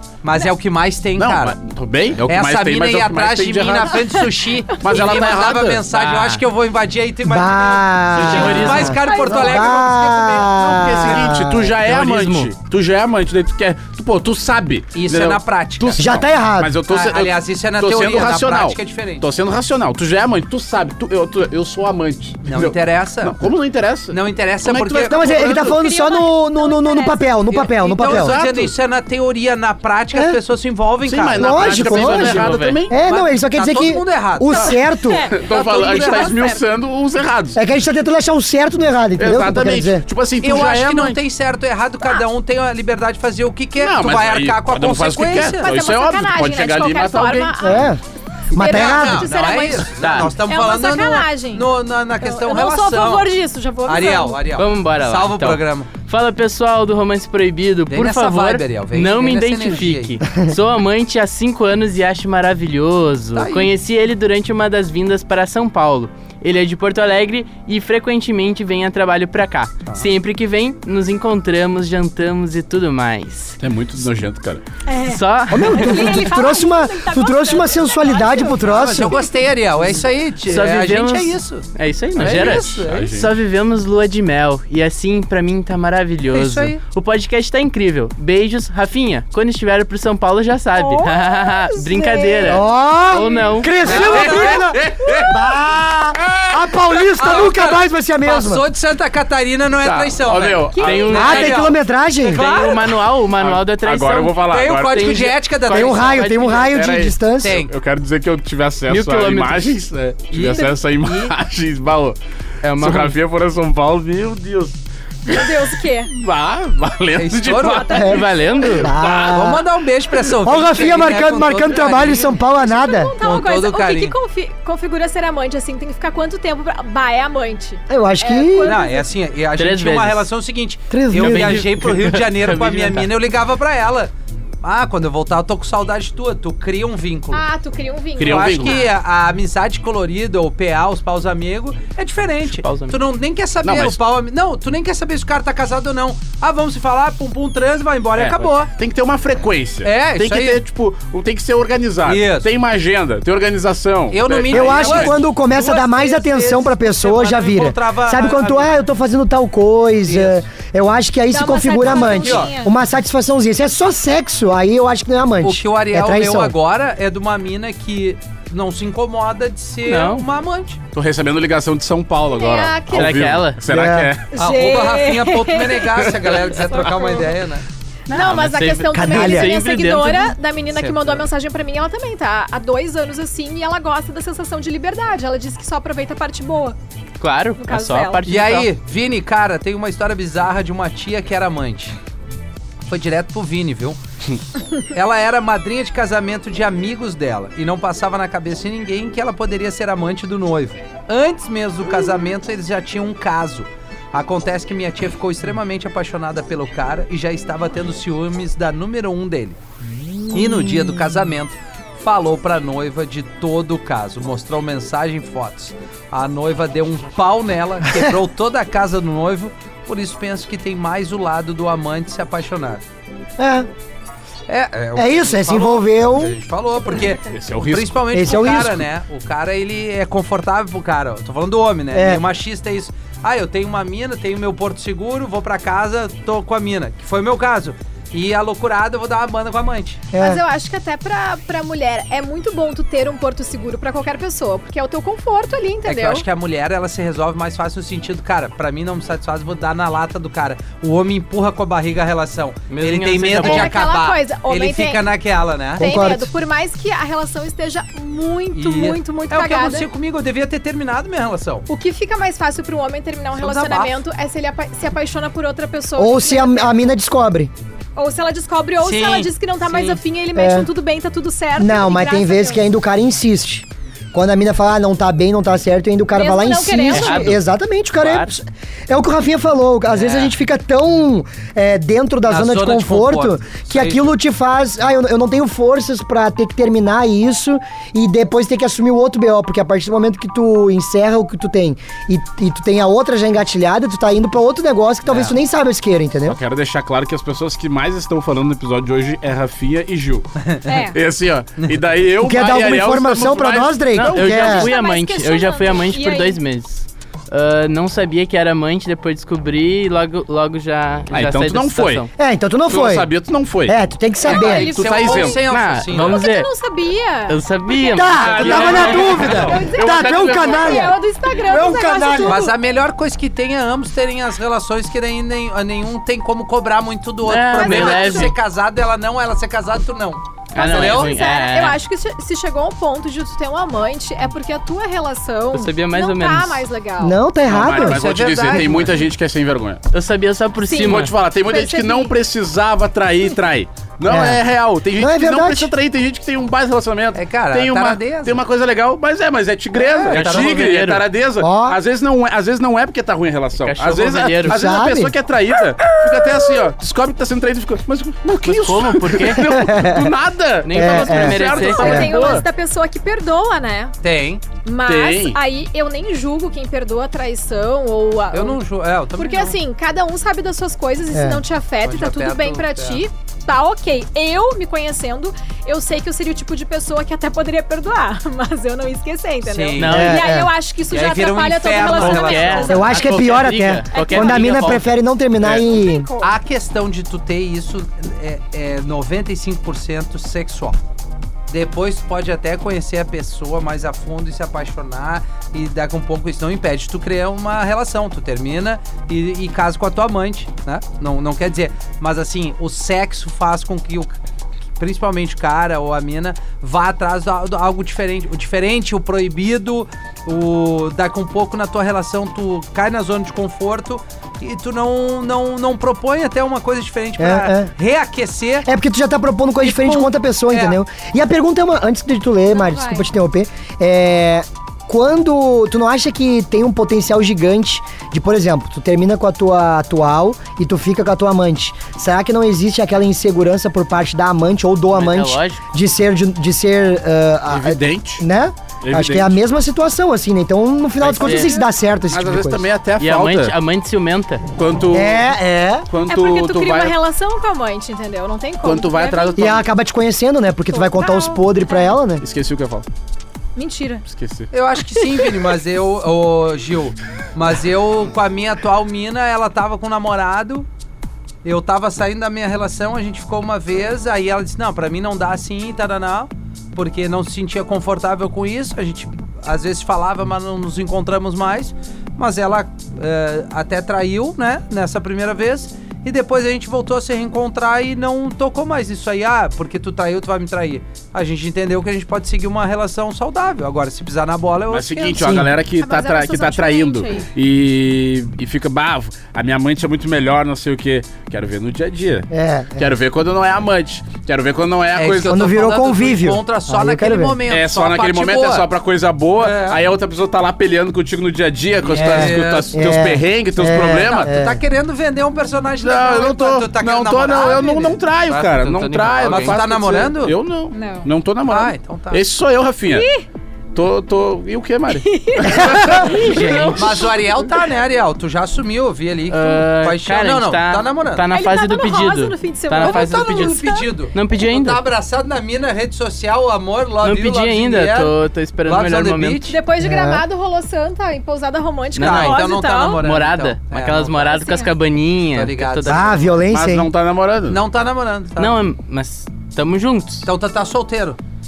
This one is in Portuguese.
Mas é o que mais tem, Não, cara. mas, tudo bem? É o que mais Essa tem, mina mas é ia o que mais atrás tem de de mim na errado. frente do sushi. Mas ela e tá mandava errada. mensagem, eu Bah. acho que eu vou invadir aí, tu imagina. Bah. Sushi mais caro em Porto Alegre, eu vou Não, porque assim, é o seguinte, tu já é Terrorismo. amante. Tu já é amante, daí tu quer. Tu, pô, tu sabe. Isso é na prática. Tu- Já tá errado. Mas eu tô. Ah, se- eu aliás, isso é na tô teoria, sendo na racional. prática é diferente. Tô sendo racional. Tu já é amante, tu sabe. Tu, eu, tu- eu sou amante. Não Eu- interessa. Não, Não, como não interessa? interessa Como é que tu porque... vai- Não, mas ele tá falando só no, no, no, no- no papel, no papel, no então, papel. Eu tô dizendo, Exato. isso é na teoria, na prática É. as pessoas se envolvem, Sim, cara. mas na Lógico, prática a pessoa tá lógico, errada velho. também. É, não, ele só quer Tá dizer todo que mundo errado. o Tá. certo é. Tô falando, a gente tá esmiuçando os errados. que a gente tá tentando achar o certo no errado, entendeu? o que eu tô querendo Exatamente. dizer? Tipo assim, tu Eu já acho é que não amante. tem certo ou errado, cada um tem a liberdade de fazer o que quer. Não, tu mas vai aí arcar com a cada um faz o que consequência. quer. Tá Mas Isso é é uma óbvio, sacanagem, pode né? chegar De ali e qualquer matar alguém. forma, a- É. Mas tá Será? errado. Não, não é isso. Tá. Nós estamos É uma falando no- sacanagem. no- na, na Eu, questão é eu não relação. sou a favor disso, já vou avisando. Ariel, Ariel. Vamos embora lá. Salva então. o programa. Fala pessoal do Romance Proibido, Vem por nessa favor, vibe, Ariel, vem- não vem me nessa identifique. Sou amante há 5 anos e acho maravilhoso. Tá aí. Conheci ele durante uma das vindas para São Paulo. Ele é de Porto Alegre e frequentemente vem a trabalho pra cá. Tá. Sempre que vem, nos encontramos, jantamos e tudo mais. É muito nojento, cara. Só Ô, meu, tu, tu- tu Ele fala trouxe uma, isso, ele tá tu trouxe uma sensualidade pro Mas troço. eu gostei, Ariel. É isso aí. tia. Só É, a vivemos- gente é isso. É isso aí, não É gera? isso, é Ah, isso. gente. Só vivemos lua de mel. E assim, pra mim, tá maravilhoso. É isso aí. O podcast tá incrível. Beijos, Rafinha. Quando estiver pro São Paulo, já sabe. Brincadeira. Ó! Ou não. Cresceu a dúvida! Bah, A Paulista Ah, nunca cara, mais vai ser a mesma. Passou de Santa Catarina, não é Tá. traição. Ó, velho. meu, Tem um, Ah, tem Ariel. quilometragem? tem Ah! o manual, o manual da traição. Agora eu vou falar. Tem o agora- código tem de ge- ética da Tem um traição. raio, tem um raio Pera de aí. distância. Tem. Eu quero dizer que eu tive Mil acesso a quilômetros. imagens, né? Tive Ih. acesso a imagens, balou. É Se uma o Rafinha for a São Paulo, meu Deus. Meu Deus, o quê? Bah, valendo de Estourou. É valendo? Ah. Vamos mandar um beijo pra essa Ó o ouvinte Rafinha aí, né, marcando, com marcando todo trabalho em carinho. São Paulo a nada. Então, uma Com todo coisa, o que que, carinho. confi- configura ser amante, assim? Tem que ficar quanto tempo pra... Bah, é amante. Eu acho que. Não, é assim, a gente Três tinha uma vezes. relação seguinte. Três eu vezes. viajei pro Rio de Janeiro com a Acabei de minha tá. inventar. mina, eu ligava pra ela. Ah, quando eu voltar, eu tô com saudade tua. Tu cria um vínculo. Ah, tu cria um vínculo. Cria eu um acho vínculo. que a, a amizade colorida, ou PA, os paus amigos, é diferente. Chupar os Tu amigos. não, nem quer saber Não, mas- o pau amigo. Não, tu nem quer saber se o cara tá casado ou não. Ah, vamos se falar, pum pum, trans, vai embora É, e acabou. Tem que ter uma frequência. É, Tem isso que aí. ter, tipo, um- tem que ser organizado. Isso. Tem uma agenda, tem organização. É, Eu, no Tem- mínimo, Eu acho que Duas- quando começa a dar duas, mais três atenção vezes pra pessoa, por já semana eu vira. encontrava Sabe a- quando tu, a- ah, eu tô fazendo tal coisa. Isso. Eu acho que aí Dá se uma configura amante. satisfaçãozinha. Uma satisfaçãozinha. Se é só sexo, aí eu acho que não é amante. O que o é Ariel traição. deu agora é de uma mina que não se incomoda de ser Não. uma amante. Tô recebendo ligação de São Paulo agora. É, ó, aquele- ao Será que vivo. é ela? Será É. que é? Ah, Arroba Rafinha.menegar, se a galera quiser trocar uma ideia, né? Não, Não, mas mas a sempre- questão também Canalha. da minha Sempre seguidora, dentro da menina que Sempre. mandou a mensagem pra mim, ela também tá há dois anos assim e ela gosta da sensação de liberdade. Ela disse que só aproveita a parte boa. Claro, é caso só a dela. parte E de aí, Vini, cara, tem uma história bizarra de uma tia que era amante. Foi direto pro Vini, viu? ela era madrinha de casamento de amigos dela e não passava na cabeça de ninguém que ela poderia ser amante do noivo. Antes mesmo do casamento, eles já tinham um caso. Acontece que minha tia ficou extremamente apaixonada pelo cara e já estava tendo ciúmes da número um dele. E no dia do casamento, falou pra noiva de todo o caso, mostrou mensagem e fotos. A noiva deu um pau nela, quebrou toda a casa do noivo, por isso penso que tem mais o lado do amante se apaixonar. É, É, o é que isso, a é gente se falou. A envolveu. gente falou, porque Esse é o risco. principalmente Esse pro é o cara, risco. né? O cara, ele é confortável pro cara. Eu tô falando do homem, né? É. E o machista é isso. Ah, eu tenho uma mina, tenho meu porto seguro, vou pra casa, tô com a mina. Que foi o meu caso. E a loucurada, eu vou dar uma banda com a amante. Mas É. eu acho que até pra, pra mulher é muito bom tu ter um porto seguro pra qualquer pessoa, porque é o teu conforto ali, É que eu entendeu? acho que a mulher, ela se resolve mais fácil no sentido, cara, pra mim não me satisfaz, vou dar na lata do cara. O homem empurra com a barriga a relação. Mesmo ele que tem não seja medo bom. de É aquela acabar. coisa, homem Ele tem- fica naquela, né? Tem Concordo. medo, por mais que a relação esteja muito, E- muito, muito É o que cagada. aconteceu comigo, eu devia ter terminado minha relação. O que fica mais fácil pra um homem terminar um Isso é um relacionamento é se ele apa- se apaixona por outra pessoa. Ou se a, a mina descobre. Ou se ela descobre, ou se Sim, ela diz que não tá mais sim. afim, ele mexe É. um tudo bem, tá tudo certo. Não, e mas tem graças a vezes Deus. que ainda o cara insiste. Quando a mina fala, ah, não tá bem, não tá certo, e ainda o cara Mesmo vai lá e não querendo. insiste. Errado. Exatamente, o cara Claro. é. É o que o Rafinha falou. Às vezes a gente fica tão é, dentro da Na zona, de, zona de conforto, conforto. que Isso aí. aquilo te faz. Ah, eu, eu não tenho forças pra ter que terminar isso e depois ter que assumir o outro BO. Porque a partir do momento que tu encerra o que tu tem e, e tu tem a outra já engatilhada, tu tá indo pra outro negócio que talvez tu nem saiba se queira, Só entendeu? quero deixar claro que as pessoas que mais estão falando no episódio de hoje é Rafinha e Gil. É. E assim, ó. E daí eu. Tu quer Mari dar e alguma Ariel informação estamos pra mais- nós, Drake? Não, Tu então. eu já quer? fui Tá mais amante. Eu já fui questionando. amante E por aí? dois meses. Ah, não sabia que era amante, depois descobri e logo, logo já, Ah, já então saí tu da não foi. situação. É, então tu não Tu não foi. sabia, tu não foi. É, tu tem que saber. Ah, ele Tu foi. tá Mas isento. Sem Ah, assim, né? vamos Por que dizer, tu não sabia? eu sabia. Tá, mas tu eu tava sabia. na dúvida. Eu Tá, tu é um vou- E canalha. ela do Meu Instagram, dos negócios canalho. É um tudo. Mas a melhor coisa que tem é ambos terem as relações que nem, nem- nenhum tem como cobrar muito do outro. É, o problema bem é tu leve. ser casado, ela não, ela ser casado, tu não. Ah, não, é Entendeu? ruim. Sincera, É. eu acho que se se chegou ao ponto de tu ter um amante, é porque a tua relação Eu sabia mais não ou tá menos. mais legal. Não, tá Não, errado. Mari, mas Isso vou é te dizer, verdade, tem muita mano. gente que é sem vergonha. Eu sabia só por Sim. E cima. vou te falar, tem muita gente que Percebi. não precisava trair, trair. Não É. é, real. Tem gente Não, é que não verdade. precisa trair, tem gente que tem um baita relacionamento. É, cara, tem uma, taradeza. tem uma coisa legal, mas é, mas é tigresa, É, é, é cachorro tigre, é ovelheiro. taradeza. Ó. Às, vezes não é, às vezes não é porque tá ruim a relação. É cachorro às vezes, a, ovelheiro. às vezes a Sabe? pessoa que é traída fica até assim, ó, descobre que tá sendo traída e fica, mas, mas que é Mas isso? como? Por quê? Não, do nada. Nem É, falou sobre é. merecer. Mas É. tem o lance da pessoa que perdoa, né? Tem. Mas Tem. aí eu nem julgo quem perdoa a traição ou a, Eu não ju- é, eu também Porque não. assim, cada um sabe das suas coisas e se É. não te afeta e Não tá te tudo afeta, bem pra é. ti, tá ok. Eu, me conhecendo, eu sei que eu seria o tipo de pessoa que até poderia perdoar, mas eu não ia esquecer, entendeu? Sim. Não, E É, aí é. eu acho que isso E aí já vira um atrapalha todo o inferno a relacionamento. relação. Exato. Eu acho que é Qualquer pior briga, até. qualquer Quando a briga mina volta. prefere não terminar É. e. A questão de tu ter isso é, é 95% sexual. Depois tu pode até conhecer a pessoa mais a fundo e se apaixonar. E daqui a um pouco isso não impede tu criar uma relação. Tu termina e, e casa com a tua amante, né? Não, não quer dizer. Mas assim, o sexo faz com que o. Principalmente o cara ou a mina vá atrás de al- de algo diferente. O diferente, o proibido, o. Daqui a um pouco na tua relação tu cai na zona de conforto e tu não, não, não propõe até uma coisa diferente pra É, é. reaquecer. É porque tu já tá propondo coisa diferente com outra pessoa, é. entendeu? E a pergunta é uma. Antes de tu ler, Mari, vai. desculpa te interromper. É. Quando tu não acha que tem um potencial gigante de, por exemplo, tu termina com a tua atual e tu fica com a tua amante, será que não existe aquela insegurança por parte da amante ou do Mas é amante lógico. de ser, de, de ser, ah, ah, Evidente. né? Acho que é a mesma situação, assim, né? Então, no final Vai das contas, não ser. sei se dá certo esse Mas tipo de às vezes coisa. também é até E falta. amante, amante ciumenta. Quanto, É, é. quanto É porque tu, cria vai... uma relação com a amante, entendeu? Não tem como. Quando tu vai é atrás do E ela acaba te conhecendo, né? Porque tu vai contar os Total. podres pra ela, né? Esqueci o que eu falo. é Mentira. Esqueci. Eu acho que sim, Vini, mas eu. Ô, Gil. Mas eu, com a minha atual mina, ela tava com um namorado. Eu tava saindo da minha relação, a gente ficou uma vez, aí ela disse: Não, pra mim não dá assim, taraná, porque não se sentia confortável com isso. A gente às vezes falava, mas não nos encontramos mais. Mas ela eh, até traiu, né, nessa primeira vez. e depois a gente voltou a se reencontrar e não tocou mais isso aí. Ah, porque tu traiu, tu vai me trair. A gente entendeu que a gente pode seguir uma relação saudável. Agora, se pisar na bola, eu Mas é o esquento. seguinte, ó, a Sim. galera que Ah, tá, mas é tra- uma que tá situação traindo diferente e, e fica bavo, a minha amante é muito melhor, não sei o quê. Quero ver no dia a dia. É. Quero ver quando não é amante. Quero ver quando não é a É isso que coisa. eu tô Quando virou falando, tu convívio. Encontra só Aí eu naquele quero ver. momento. É só a naquele parte momento, é boa. só pra coisa boa. É. Aí a outra pessoa tá lá peleando contigo no dia a dia, com os É. teus É. perrengues, teus É. problemas. Tu tá querendo vender um personagem Não, legal, eu hein, não tô. tu tá não querendo tô, não. namorar, Eu não, Vini? não traio, Tá cara. tentando Não traio. enrolar Não alguém. faço Tá namorando? isso. Eu não. Não. Não tô namorando. Ah, então tá. Esse sou eu, Rafinha. Tô, tô. E o que, Mari? Mas o Ariel tá, né, Ariel? Tu já assumiu, eu vi ali. que tu Ah, faz cheiro. cara, a não, gente não, tá, tá, namorando. Tá na Ele fase tava do no pedido. rosa no fim de Tá semana. na Não, fase tá do pedido. no pedido. Não pedi Tu tá ainda. abraçado na mina, rede social, amor, love Não you, pedi love ainda. Juliet, Tô, tô esperando o Loves melhor on the momento. beach. Depois de É. gramado, rolou Santa em pousada romântica. Não, na então Rosa não e tá tal. namorando. Morada. então. É, Aquelas não- moradas com as Tô cabaninhas. ligado. toda- Ah, violência, Mas hein? não tá namorando. Não tá namorando, tá? Não, é, mas tamo juntos. Então tá, tá solteiro.